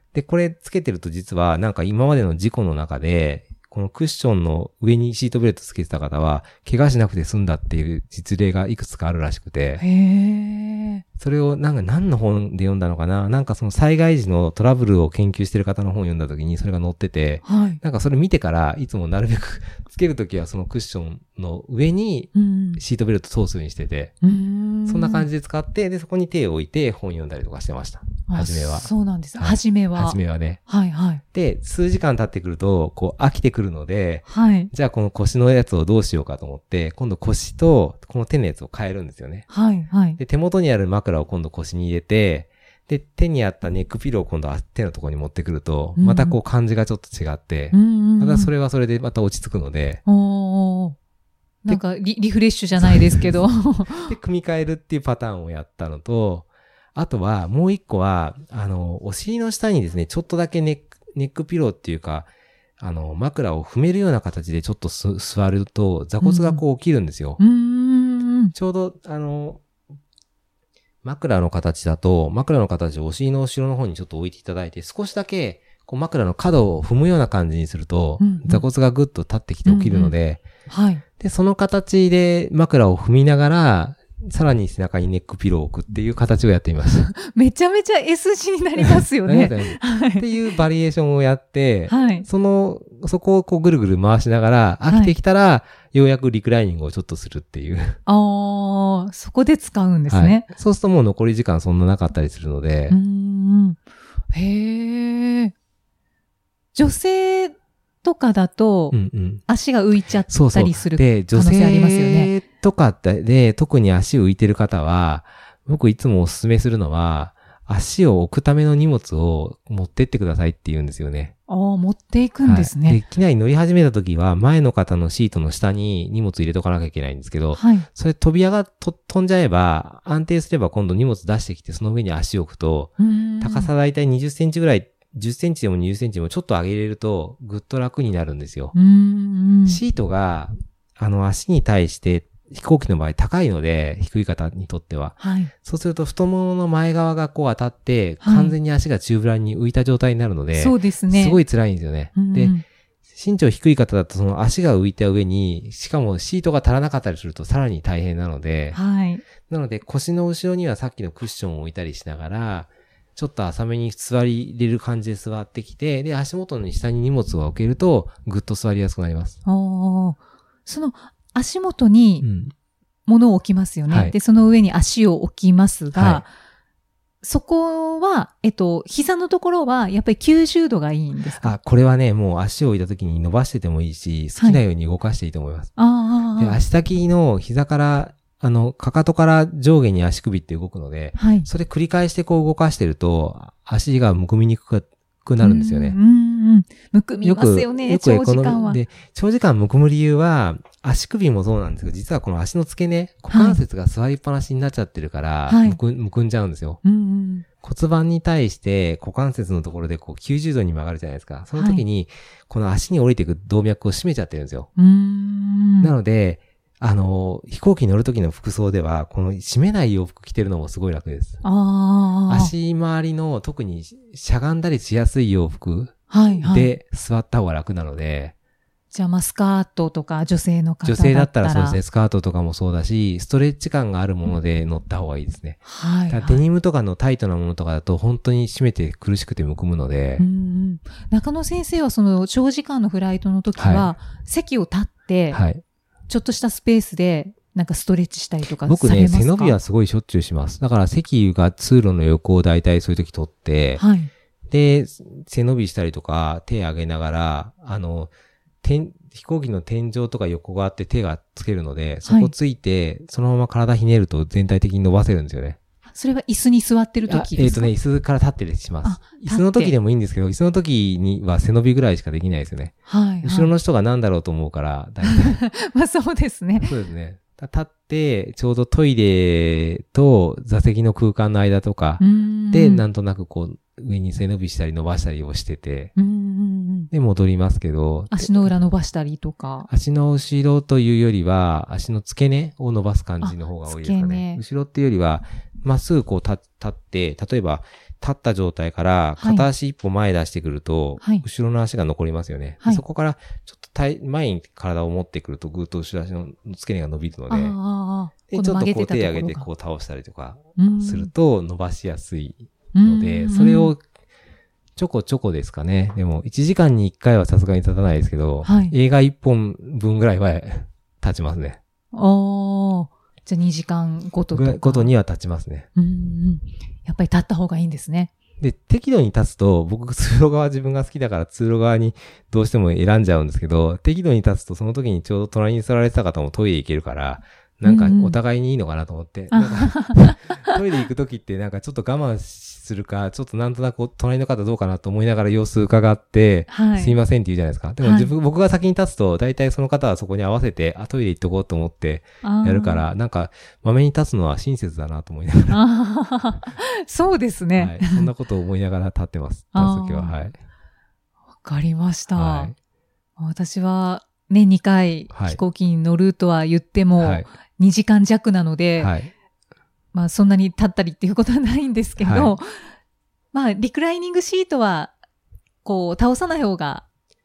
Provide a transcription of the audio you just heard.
で、これつけてると実は、なんか今までの事故の中で、このクッションの上にシートベルトつけてた方は、怪我しなくて済んだっていう実例がいくつかあるらしくて、へえ。それをなんか何の本で読んだのかななんかその災害時のトラブルを研究してる方の本を読んだ時にそれが載ってて、はい。なんかそれ見てから、いつもなるべく つけるときはそのクッションの上にうん。シートベルト通すようにしてて、うーんそんな感じで使って、で、そこに手を置いて本読んだりとかしてました。あ初めはそうなんです。はい初めは。初めはね。はいはい。で、数時間経ってくると、こう飽きてくるので、はい。じゃあこの腰のやつをどうしようかと思って、今度腰とこの手のやつを変えるんですよね。はいはい。で、手元にある枕を今度腰に入れて、で、手にあったネックピローを今度は手のところに持ってくると、うんまたこう感じがちょっと違ってう、ん。またそれ。れはそれでまた落ち着くので、おー。でなんかリ、リフレッシュじゃないですけど。で、組み替えるっていうパターンをやったのと、あとは、もう一個は、あの、お尻の下にですね、ちょっとだけネック、ネックピローっていうか、あの、枕を踏めるような形でちょっとす座ると、座骨がこう起きるんですよ。うーん。ちょうど、あの、枕の形だと、枕の形をお尻の後ろの方にちょっと置いていただいて、少しだけ、こう枕の角を踏むような感じにすると、うんうん座骨がぐっと立ってきて起きるので、はい。で、その形で枕を踏みながら、さらに背中にネックピローを置くっていう形をやってみました。めちゃめちゃ S 字になりますよなりましねた。ね はってい。いうバリエーションをやって、はい。その、そこをこうぐるぐる回しながら、い飽きてきたら、ようやくリクライニングをちょっとするっていう。ああ、そこで使うんですはいね。そうするともう残り時間そんななかったりするのでうー、ん。へえ。女性とかだとう、んうん。足が浮いちゃっそうそたう。りする。で、女能性ありますよね性とかってで、特に足浮いてる方は、僕いつもお勧めするのは、足を置くための荷物を持ってってくださいって言うんですよね。ああ、持っていくんですはいね。で、機内に乗り始めた時は、前の方のシートの下に荷物入れとかなきゃいけないんですけど、はい。それ飛び上がっと飛んじゃえば、安定すれば今度荷物出してきて、その上に足を置くと、うーん高さ。だいたい20センチぐらい、10センチでも20センチでもちょっと上げれると、ぐっと楽になるんですよ。うーん。シートが、あの、足に対して、飛行機の場合高いので、低い方にとっては。はい。そうすると太ももの前側がこう当たって、はい完全に足が中ブランに浮いた状態になるので、そうですね。すごい。い辛いんですよね。うで、ん身長低い方だとその足が浮いた上に、しかもシートが足らなかったりするとさらに大変なので、はい。なので腰の後ろにはさっきのクッションを置いたりしながら、ちょっと浅めに座り入れる感じで座ってきて、で、足元の下に荷物を置けると、ぐっと座りやすくなります。おーその足元うにん。物を置きますよね。はいで、その上に足を置きますが、はそこは、えっと、膝のところは、やっぱり90度がいいんですかあ、これはね、もう足を置いた時に伸ばしててもいいし、好きなように動かしていいと思います。あで、あ。足先の膝から、あの、かかとから上下に足首って動くので、はい。それ繰り返してこう動かしてると、足がむくみにくくなるんですよねうん。うんうん。むくみますよね、長時間は。で、長時間むくむ理由は、付け根で長時間むくむ理由は足首もそうなんですけど、実はこの足の付け根、股関節が座りっぱなしになっちゃってるから、はいむくむくんじゃうんですよ。うんうん。骨盤に対して股関節のところでこう90度に曲がるじゃないですか。その時に、この足に降りていく動脈を締めちゃってるんですよ。うーん。なので、あの、飛行機に乗る時の服装では、この締めない洋服着てるのもすごい楽です。ああ。。足周りの特にししゃがんだりしやすい洋服はいはい。で座った方が楽なので、じゃあ、まあ、スカートとか女性の方女性だったらそうですね。ね、スカートとかもそうだし、ストレッチ感があるもので乗った方がいいですね。はい、だはからデい。ニムとかのタイトなものとかだと本当に締めて苦しくてむくむのでうんう、ん中野先生はその長時間のフライトの時は、席を立って、はい。ちょっとしたスペースで、なんかストレッチしたりとか僕さね、れますか背伸びはすごいしょっちゅうします。だから席が通路の横を大体そういう時取って、はい。で、背伸びしたりとか、手上げながら、あの、天飛行機の天井とか横があって手がつけるので、そこついて、そのまま体ひねると全体的に伸ばせるんですよね。それは椅子に座ってるあ時えでっ、すとかね、椅子から立ってしますあ。椅子の時でもいいんですけど、椅子の時には背伸びぐらいしかできないですよね。はい、はい。後ろの人が何だろうと思うから、大 体まあ、そうですね。そうですね。立って、ちょうどトイレと座席の空間の間とかうーん。で、なんとなくこう、上に背伸びしたり伸ばしたりをしてて、うんうんうん。で、戻りますけど、足の裏伸ばしたりとか。足の後ろというよりは、足の付け根を伸ばす感じの方が多いですかあ付けね根。後ろっていうよりは、まっすぐこう立立って、例えば立った状態からはい片足一歩前出してくると、はい後ろの足が残りますよね。はいそこからちょっと体前に体を持ってくると、ぐーっと後ろ足の付け根が伸びるのああで、ああ、でこちのょっと曲げこてうたと手こ上げろてがこう倒したりとかうんすると伸ばしやすいうんので、それをちょこちょこですかね。でも、1時間に1回はさすがに立たないですけど、はい映画1本分ぐらいは 立ちますね。おーじゃあ2時間ごとぐらといごとに。には立ちますね。うんうん。やっぱり立った方がいいんですね。で、適度に立つと、僕通路側自分が好きだから通路側にどうしても選んじゃうんですけど、適度に立つとその時にちょうど隣に座られてた方もトイレ行けるから、なんかうんうんお互いにいいのかなと思って、あなんか トイレ行く時ってなんかちょっと我慢するか、ちょっとなんとなく隣の方どうかなと思いながら様子伺って、はい。すいませんって言うじゃないですか。でもはい自分、僕が先に立つと、大体その方はそこに合わせて、あ、トイレ行っとこうと思ってあーやるか。ら、なんか、まめに立つのは親切だなと思いながあー そうですら、ね。はい。そんなことを思いながら立ってます。立 あつーときは、はい。わかりました。はい私は、ね、2回はい飛行機に乗るとは言っても、はい。 2時間弱なので、はい。まあそんなに立ったりっていうことはないんですけど、まあリクライニングシートは、こう倒さない方が、